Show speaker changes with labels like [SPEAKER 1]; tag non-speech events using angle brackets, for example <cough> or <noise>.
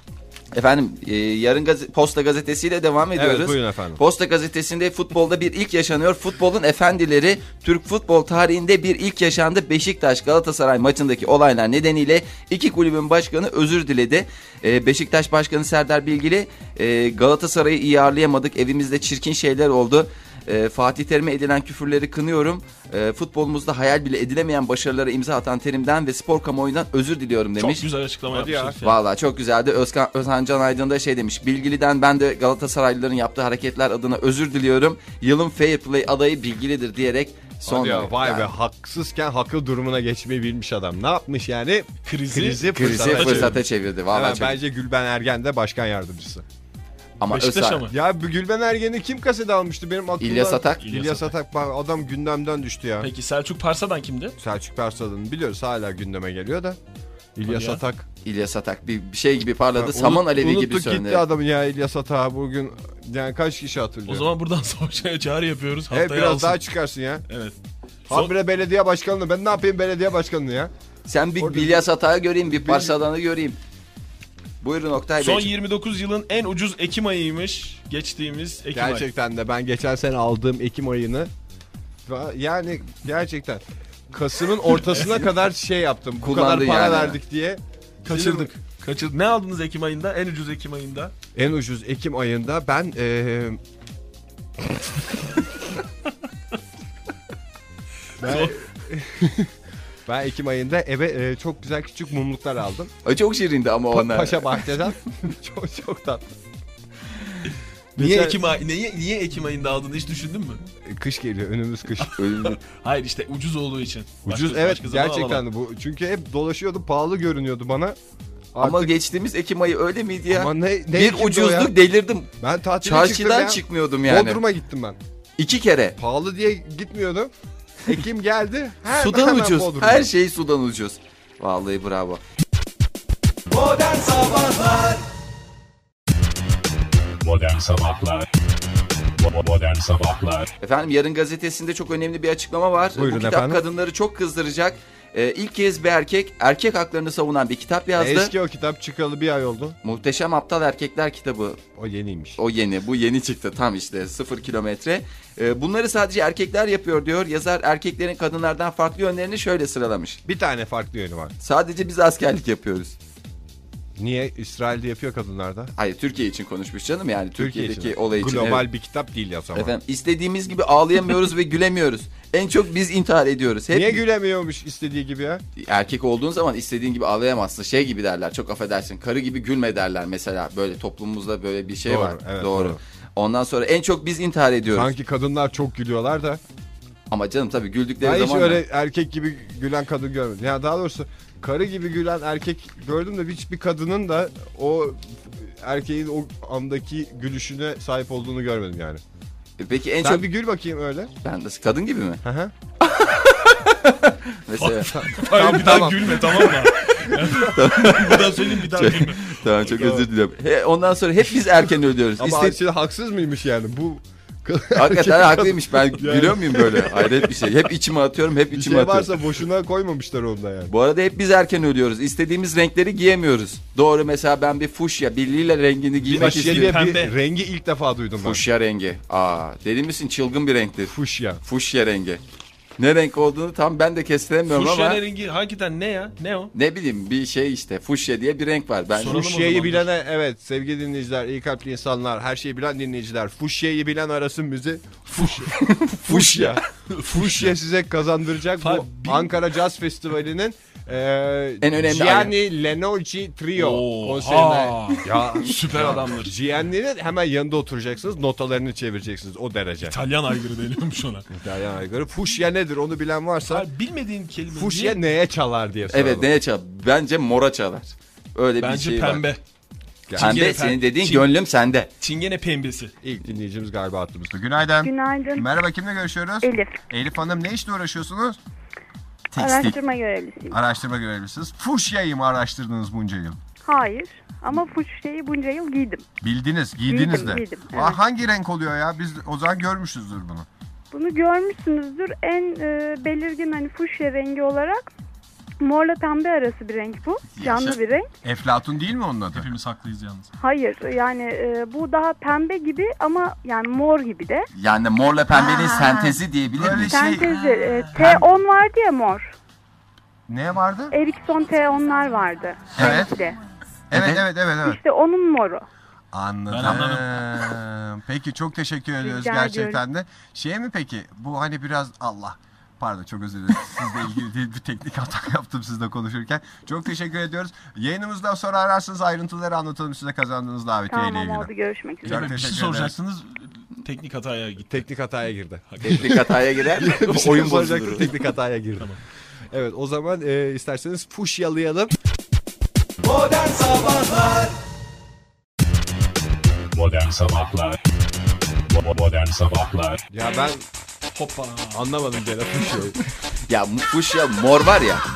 [SPEAKER 1] Efendim e, yarın gazete, Posta gazetesiyle devam ediyoruz.
[SPEAKER 2] Evet buyurun efendim.
[SPEAKER 1] Posta gazetesinde futbolda bir ilk yaşanıyor. Futbolun efendileri Türk futbol tarihinde bir ilk yaşandı. Beşiktaş Galatasaray maçındaki olaylar nedeniyle iki kulübün başkanı özür diledi. Ee, Beşiktaş Başkanı Serdar Bilgili e, Galatasaray'ı iyi ağırlayamadık. Evimizde çirkin şeyler oldu. E, Fatih Terim'e edilen küfürleri kınıyorum. E, futbolumuzda hayal bile edilemeyen başarılara imza atan Terim'den ve spor kamuoyundan özür diliyorum demiş.
[SPEAKER 3] Çok güzel açıklama
[SPEAKER 2] Hadi
[SPEAKER 3] yapmış.
[SPEAKER 2] ya.
[SPEAKER 1] Vallahi çok güzeldi. Özkan, Özhan Can Aydın da şey demiş. Bilgili'den ben de Galatasaraylıların yaptığı hareketler adına özür diliyorum. Yılın fair play adayı Bilgili'dir diyerek son
[SPEAKER 2] Hadi ya, vay
[SPEAKER 1] Yani
[SPEAKER 2] be haksızken haklı durumuna geçmeyi bilmiş adam. Ne yapmış yani?
[SPEAKER 3] Krizi,
[SPEAKER 2] Krizi
[SPEAKER 1] krizi
[SPEAKER 2] fırsata
[SPEAKER 1] fırsata,
[SPEAKER 2] çevirmiş.
[SPEAKER 1] çevirdi. Vallahi çok-
[SPEAKER 2] bence Gülben Ergen de başkan yardımcısı.
[SPEAKER 1] Ama
[SPEAKER 3] Beşiktaş
[SPEAKER 1] Özhan-
[SPEAKER 3] ama.
[SPEAKER 2] Ya bu Gülben Ergen'i kim kasede almıştı benim aklımda?
[SPEAKER 1] İlyas Atak.
[SPEAKER 2] İlyas Atak. Bak adam gündemden düştü ya.
[SPEAKER 3] Peki Selçuk Parsa'dan kimdi?
[SPEAKER 2] Selçuk Persad'ın biliyoruz hala gündeme geliyor da. İlyas
[SPEAKER 3] ya.
[SPEAKER 2] Atak.
[SPEAKER 1] İlyas Atak bir, bir şey gibi parladı.
[SPEAKER 2] Unut-
[SPEAKER 1] Saman alevi gibi
[SPEAKER 2] Unuttuk
[SPEAKER 1] söndü.
[SPEAKER 2] gitti adam ya İlyas Atak'ı bugün. Yani kaç kişi hatırlıyor?
[SPEAKER 3] O zaman buradan <laughs> savaşa çağrı yapıyoruz. Haftaya
[SPEAKER 2] Evet biraz
[SPEAKER 3] alsın.
[SPEAKER 2] daha çıkarsın ya.
[SPEAKER 3] Evet. Son-
[SPEAKER 2] Habire belediye başkanlığı. Ben ne yapayım belediye başkanlığı ya?
[SPEAKER 1] Sen bir
[SPEAKER 2] Orada-
[SPEAKER 1] İlyas Atak'ı göreyim, bir Parsadan'ı göreyim. Buyurun Oktay
[SPEAKER 3] Son
[SPEAKER 1] Bey.
[SPEAKER 3] 29 yılın en ucuz Ekim ayıymış. Geçtiğimiz Ekim ayı.
[SPEAKER 2] Gerçekten de ben geçen sene aldığım Ekim ayını yani gerçekten Kasım'ın ortasına <laughs> kadar şey yaptım. Bu kadar para
[SPEAKER 1] yani.
[SPEAKER 2] verdik diye.
[SPEAKER 3] Kaçırdık. Kaçırdık. Ne aldınız Ekim ayında? En ucuz Ekim ayında.
[SPEAKER 2] En ucuz Ekim ayında ben eee <laughs> ben, ben Ekim ayında eve eee, çok güzel küçük mumluklar aldım.
[SPEAKER 1] Ay, Çok şirindi ama
[SPEAKER 2] Pa-
[SPEAKER 1] onlar.
[SPEAKER 2] Paşa Bahçe'den. <laughs> çok çok tatlı.
[SPEAKER 3] Niye
[SPEAKER 2] Geçen-
[SPEAKER 3] Ekim ay niye niye Ekim ayında aldın hiç düşündün mü?
[SPEAKER 2] Kış geliyor önümüz kış. <laughs>
[SPEAKER 3] Hayır işte ucuz olduğu için.
[SPEAKER 2] Ucuz
[SPEAKER 3] Başka-
[SPEAKER 2] evet
[SPEAKER 3] başka zaman
[SPEAKER 2] gerçekten
[SPEAKER 3] alamam.
[SPEAKER 2] de bu. Çünkü hep dolaşıyordu pahalı görünüyordu bana.
[SPEAKER 1] Ama
[SPEAKER 2] Artık-
[SPEAKER 1] geçtiğimiz Ekim ayı öyle miydi ya?
[SPEAKER 2] Ama ne, ne
[SPEAKER 1] bir
[SPEAKER 2] Ekim'di o ya?
[SPEAKER 1] ucuzluk delirdim.
[SPEAKER 2] Ben tatile
[SPEAKER 1] Çarşıdan
[SPEAKER 2] çıktım ya.
[SPEAKER 1] çıkmıyordum yani.
[SPEAKER 2] Bodrum'a gittim ben.
[SPEAKER 1] İki kere.
[SPEAKER 2] Pahalı diye gitmiyordum. Ekim geldi. Hemen,
[SPEAKER 1] Sudan ucuz.
[SPEAKER 2] Bodrum'a.
[SPEAKER 1] Her şey sudan ucuz. Vallahi bravo.
[SPEAKER 4] Modern Sabahlar Bo- Modern Sabahlar
[SPEAKER 1] Efendim yarın gazetesinde çok önemli bir açıklama var.
[SPEAKER 2] Buyurun
[SPEAKER 1] Bu kitap
[SPEAKER 2] efendim.
[SPEAKER 1] kadınları çok kızdıracak. Ee, ilk kez bir erkek erkek haklarını savunan bir kitap yazdı.
[SPEAKER 2] Eski o kitap çıkalı bir ay oldu.
[SPEAKER 1] Muhteşem Aptal Erkekler kitabı.
[SPEAKER 2] O yeniymiş.
[SPEAKER 1] O yeni. Bu yeni çıktı. Tam işte sıfır kilometre. Ee, bunları sadece erkekler yapıyor diyor. Yazar erkeklerin kadınlardan farklı yönlerini şöyle sıralamış.
[SPEAKER 2] Bir tane farklı yönü var.
[SPEAKER 1] Sadece biz askerlik yapıyoruz.
[SPEAKER 2] Niye? İsrail'de yapıyor kadınlarda.
[SPEAKER 1] Hayır Türkiye için konuşmuş canım yani
[SPEAKER 2] Türkiye
[SPEAKER 1] Türkiye'deki
[SPEAKER 2] için.
[SPEAKER 1] olay için.
[SPEAKER 2] Global
[SPEAKER 1] evet.
[SPEAKER 2] bir kitap değil ya zaman.
[SPEAKER 1] Efendim istediğimiz gibi ağlayamıyoruz ve gülemiyoruz. En çok biz intihar ediyoruz. Hep
[SPEAKER 2] Niye gülemiyormuş istediği gibi ya?
[SPEAKER 1] erkek olduğun zaman istediğin gibi ağlayamazsın. Şey gibi derler. Çok affedersin. Karı gibi gülme derler mesela. Böyle toplumumuzda böyle bir şey
[SPEAKER 2] Doğru,
[SPEAKER 1] var.
[SPEAKER 2] evet,
[SPEAKER 1] doğru.
[SPEAKER 2] doğru.
[SPEAKER 1] Ondan sonra en çok biz intihar ediyoruz.
[SPEAKER 2] Sanki kadınlar çok gülüyorlar da.
[SPEAKER 1] Ama canım tabii güldükleri
[SPEAKER 2] Ben hiç
[SPEAKER 1] zaman
[SPEAKER 2] öyle erkek gibi gülen kadın görmedim. Ya daha doğrusu karı gibi gülen erkek gördüm de hiçbir kadının da o erkeğin o andaki gülüşüne sahip olduğunu görmedim yani.
[SPEAKER 1] Peki en
[SPEAKER 2] Sen
[SPEAKER 1] çok
[SPEAKER 2] bir gül bakayım öyle.
[SPEAKER 1] ben de kadın gibi mi?
[SPEAKER 2] Hı hı. <laughs>
[SPEAKER 1] Mesela
[SPEAKER 3] Hayır <laughs> bir daha
[SPEAKER 2] tamam.
[SPEAKER 3] gülme tamam mı? <laughs> Buradan söyleyeyim bir daha gülme.
[SPEAKER 1] tamam çok özür dilerim. He, ondan sonra hep biz erken ölüyoruz.
[SPEAKER 2] Ama
[SPEAKER 1] İste-
[SPEAKER 2] haksız mıymış yani bu
[SPEAKER 1] Hakikaten haklıymış. Ben gülüyor muyum böyle? Hayret bir şey. Hep içime atıyorum, hep
[SPEAKER 2] bir
[SPEAKER 1] içime
[SPEAKER 2] şey
[SPEAKER 1] atıyorum.
[SPEAKER 2] varsa boşuna koymamışlar onda yani.
[SPEAKER 1] Bu arada hep biz erken ölüyoruz. İstediğimiz renkleri giyemiyoruz. Doğru mesela ben bir fuşya, bir lila rengini giymek istiyorum.
[SPEAKER 2] bir
[SPEAKER 3] Pembe.
[SPEAKER 2] rengi ilk defa duydum ben.
[SPEAKER 1] Fuşya rengi. Aa, deli misin? Çılgın bir renktir.
[SPEAKER 2] Fuşya.
[SPEAKER 1] Fuşya rengi. Ne renk olduğunu tam ben de kestiremiyorum
[SPEAKER 3] Fuşya
[SPEAKER 1] ama
[SPEAKER 3] rengi hakikaten ne ya? Ne o?
[SPEAKER 1] ne bileyim bir şey işte. Fuşya diye bir renk var. Ben
[SPEAKER 2] Fuşya'yı bilene evet sevgili dinleyiciler, iyi kalpli insanlar, her şeyi bilen dinleyiciler. Fuşya'yı bilen arasın bizi. Fuşya. <laughs> Fuşya. Fuşya size kazandıracak bu Ankara Jazz Festivali'nin e,
[SPEAKER 1] En önemli
[SPEAKER 2] Gianni Lenoci Trio
[SPEAKER 3] Oha.
[SPEAKER 2] konserine. Ya <laughs>
[SPEAKER 3] Süper adamdır.
[SPEAKER 2] Gianni'nin hemen yanında oturacaksınız, notalarını çevireceksiniz o derece.
[SPEAKER 3] İtalyan aygırı deniyormuş ona.
[SPEAKER 2] İtalyan aygırı. Fuşya nedir onu bilen varsa
[SPEAKER 3] Abi bilmediğin kelime.
[SPEAKER 2] Fuşya
[SPEAKER 3] niye?
[SPEAKER 2] neye çalar diye soralım.
[SPEAKER 1] Evet neye çal? Bence mora çalar. Öyle bir
[SPEAKER 3] Bence
[SPEAKER 1] şey
[SPEAKER 3] pembe.
[SPEAKER 1] var. Pembe
[SPEAKER 3] Çingene
[SPEAKER 1] senin
[SPEAKER 3] pem-
[SPEAKER 1] dediğin
[SPEAKER 3] Çin-
[SPEAKER 1] gönlüm sende.
[SPEAKER 3] Çingene pembesi.
[SPEAKER 2] İlk dinleyicimiz galiba hattımızda. Günaydın.
[SPEAKER 5] Günaydın.
[SPEAKER 2] Merhaba kimle görüşüyoruz?
[SPEAKER 5] Elif.
[SPEAKER 2] Elif Hanım ne işle uğraşıyorsunuz?
[SPEAKER 5] Araştırma görevlisiyim.
[SPEAKER 2] Araştırma görevlisiniz. Fuşya'yı mı araştırdınız bunca yıl?
[SPEAKER 5] Hayır. Ama fuşyayı bunca yıl giydim.
[SPEAKER 2] Bildiniz, giydiniz
[SPEAKER 5] Giydim,
[SPEAKER 2] de.
[SPEAKER 5] giydim,
[SPEAKER 2] Aa,
[SPEAKER 5] evet.
[SPEAKER 2] hangi renk oluyor ya? Biz o zaman görmüşüzdür bunu.
[SPEAKER 5] Bunu görmüşsünüzdür. En e, belirgin hani fuşya rengi olarak morla pembe arası bir renk bu. Canlı bir renk.
[SPEAKER 2] Eflatun değil mi onun adı?
[SPEAKER 3] Hepimiz haklıyız yalnız.
[SPEAKER 5] Hayır yani e, bu daha pembe gibi ama yani mor gibi de.
[SPEAKER 1] Yani morla pembenin sentezi diyebilir miyiz?
[SPEAKER 2] şey-
[SPEAKER 5] Sentezi. E, T10 vardı ya mor.
[SPEAKER 2] Ne vardı?
[SPEAKER 5] Ericsson T10'lar vardı.
[SPEAKER 2] Evet.
[SPEAKER 5] Renkli.
[SPEAKER 2] Evet, evet, evet, evet.
[SPEAKER 5] İşte onun moru.
[SPEAKER 2] Anladım.
[SPEAKER 3] Ben anladım.
[SPEAKER 2] Peki çok teşekkür ediyoruz
[SPEAKER 5] Rica
[SPEAKER 2] gerçekten de. Şey mi peki? Bu hani biraz Allah Pardon çok özür dilerim. Sizle ilgili değil bir teknik hata <laughs> yaptım sizle konuşurken. Çok teşekkür ediyoruz. Yayınımızdan sonra ararsınız ayrıntıları anlatalım size kazandığınız davetiye ile
[SPEAKER 5] Tamam
[SPEAKER 2] ilgili.
[SPEAKER 5] oldu görüşmek üzere.
[SPEAKER 2] Çok
[SPEAKER 3] bir şey
[SPEAKER 2] teşekkür ederiz.
[SPEAKER 3] soracaksınız. Teknik hataya gitti.
[SPEAKER 2] Teknik hataya girdi.
[SPEAKER 1] Teknik hataya girer. <laughs>
[SPEAKER 2] Bir şey
[SPEAKER 1] oyun bozulur.
[SPEAKER 2] Teknik hataya girdi. Evet o zaman e, isterseniz fuşyalayalım.
[SPEAKER 4] Modern Sabahlar Bo- Modern Sabahlar
[SPEAKER 2] Ya ben
[SPEAKER 3] Hoppa.
[SPEAKER 2] anlamadım gene fuşyayı.
[SPEAKER 1] Ya fuşya mor var ya.